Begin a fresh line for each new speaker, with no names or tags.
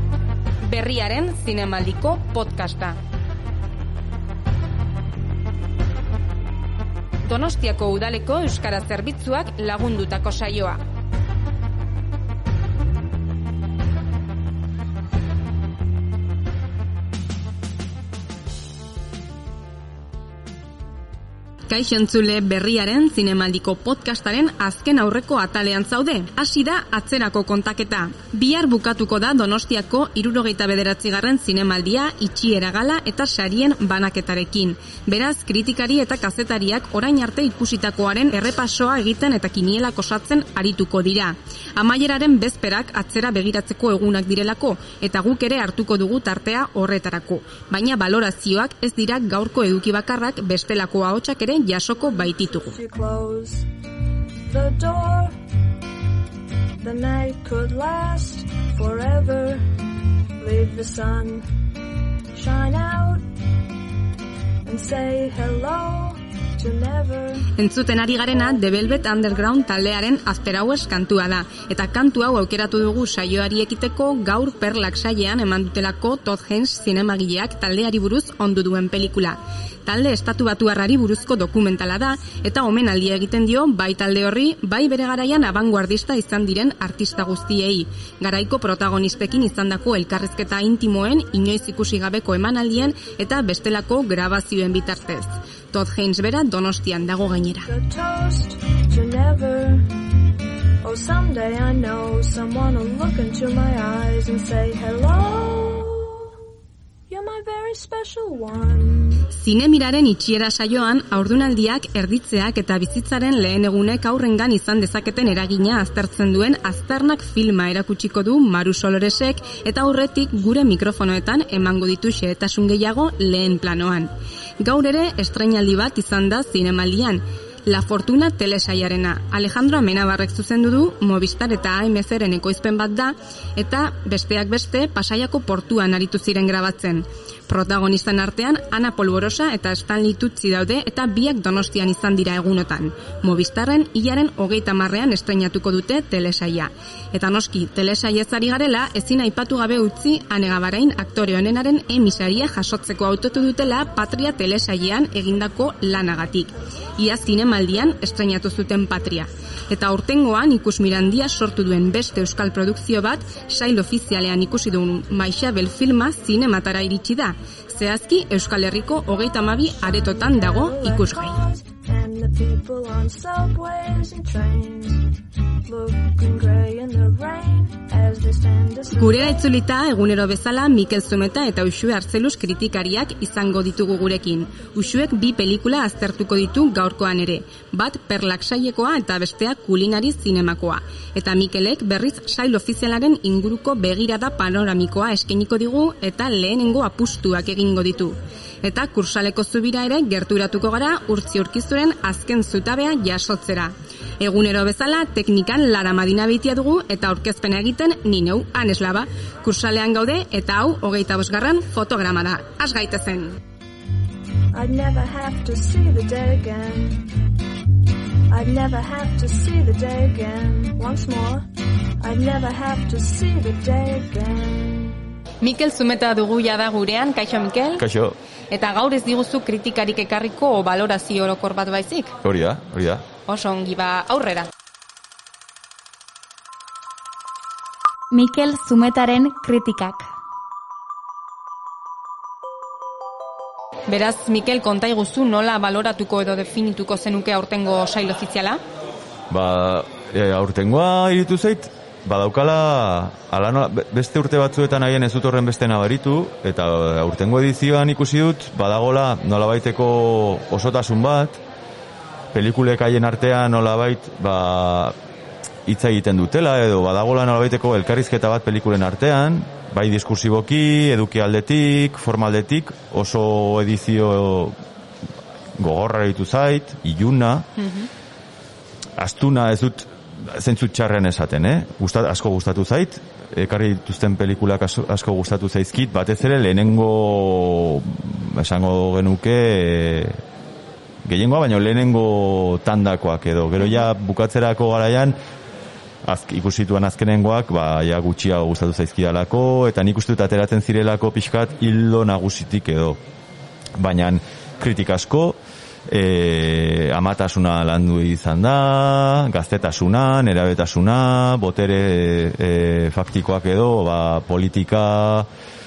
Berriaren zinemaldiko podcasta. Donostiako udaleko euskara zerbitzuak lagundutako saioa. Kaixo entzule berriaren zinemaldiko podcastaren azken aurreko atalean zaude. Hasi da atzerako kontaketa. Bihar bukatuko da Donostiako irurogeita bederatzigarren zinemaldia itxiera gala eta sarien banaketarekin. Beraz, kritikari eta kazetariak orain arte ikusitakoaren errepasoa egiten eta kinielak osatzen arituko dira. Amaieraren bezperak atzera begiratzeko egunak direlako eta guk ere hartuko dugu tartea horretarako. Baina balorazioak ez dira gaurko eduki bakarrak bestelako ahotsak ere jasoko baititugu.
The door. The night could last forever. Leave the sun Shine out And say hello
Entzuten ari garena The Velvet Underground taldearen azperaues kantua da eta kantu hau aukeratu dugu saioari ekiteko gaur perlak saiean eman dutelako Todd Haynes zinemagileak taldeari buruz ondu duen pelikula. Talde estatu batuarrari buruzko dokumentala da eta omenaldia egiten dio bai talde horri, bai bere garaian abanguardista izan diren artista guztiei. Garaiko protagonistekin izandako elkarrizketa intimoen inoiz ikusi gabeko emanaldien eta bestelako grabazioen bitartez. Todd Haynes bera donostian dago gainera.
Oh, someday I know someone will look into my eyes and say hello
Zinemiraren itxiera saioan aurdunaldiak erditzeak eta bizitzaren lehen egunek aurrengan izan dezaketen eragina aztertzen duen azternak filma erakutsiko du Maru Soloresek eta aurretik gure mikrofonoetan emango ditu xehetasun gehiago lehen planoan. Gaur ere estrainaldi bat izan da zinemaldian, La Fortuna telesaiarena. Alejandro Amenabarrek zuzendu du Movistar eta AMZ-ren ekoizpen bat da eta besteak beste pasaiako portuan aritu ziren grabatzen. Protagonisten artean Ana Polvorosa eta Stanley Tutsi daude eta biak donostian izan dira egunotan. Movistarren hilaren hogeita marrean estrenatuko dute telesaia. Eta noski, telesaia ezari garela ezin aipatu gabe utzi anegabarain aktore honenaren emisaria jasotzeko autotu dutela Patria telesailean egindako lanagatik. Ia zinemaldian estrenatu zuten Patria. Eta urtengoan ikusmirandia sortu duen beste euskal produkzio bat sail ofizialean ikusi duen Maixabel filma zinematara iritsi da. Zehazki Euskal Herriko hogeita mabi aretotan dago ikusgai.
And the people on subways and trains Looking gray
Gurera itzulita egunero bezala Mikel Zumeta eta Uxue Arzeluz kritikariak izango ditugu gurekin. Uxuek bi pelikula aztertuko ditu gaurkoan ere. Bat perlak sailekoa eta bestea kulinari zinemakoa. Eta Mikelek berriz sail ofizialaren inguruko begirada panoramikoa eskeniko digu eta lehenengo apustuak egingo ditu. Eta kursaleko zubira ere gerturatuko gara urtzi urkizuren azken zutabea jasotzera. Egunero bezala teknikan Lara Madina bitia dugu eta aurkezpena egiten ni neu aneslaba. Kursalean gaude eta hau hogeita bosgarran fotograma da. Az gaitezen.
I'd never have to see the day again I'd never have to see the day again Once more I'd never have to see the day again
Mikel Zumeta dugu jada gurean, kaixo Mikel?
Kaixo,
Eta gaur ez diguzu kritikarik ekarriko balorazio orokor bat baizik.
hori da, hori da.
Oso ongi ba aurrera.
Mikel Zumetaren kritikak.
Beraz, Mikel, konta iguzu nola baloratuko edo definituko zenuke aurtengo sail ofiziala?
Ba, e, aurtengoa iritu zait, badaukala, ala beste urte batzuetan haien ez dut horren beste nabaritu, eta aurtengo edizioan ikusi dut, badagola nolabaiteko osotasun bat, pelikulek haien artean nolabait, ba, hitz egiten dutela, edo badagola nolabaiteko elkarrizketa bat pelikulen artean, bai diskursiboki, eduki aldetik, formaldetik, oso edizio gogorra ditu zait, iluna, astuna ez dut zentzut txarren esaten, eh? Gustat, asko gustatu zait, ekarri dituzten pelikulak asko, gustatu zaizkit, batez ere lehenengo esango genuke e, gehiengoa, baina lehenengo tandakoak edo, gero ja bukatzerako garaian azk, ikusituan azkenengoak, ba, ja gutxiago gustatu zaizkidalako, eta nik uste ateratzen zirelako pixkat hildo nagusitik edo. Baina kritika asko, e, amatasuna landu izan da, gaztetasuna, nerabetasuna, botere e, faktikoak edo, ba, politika,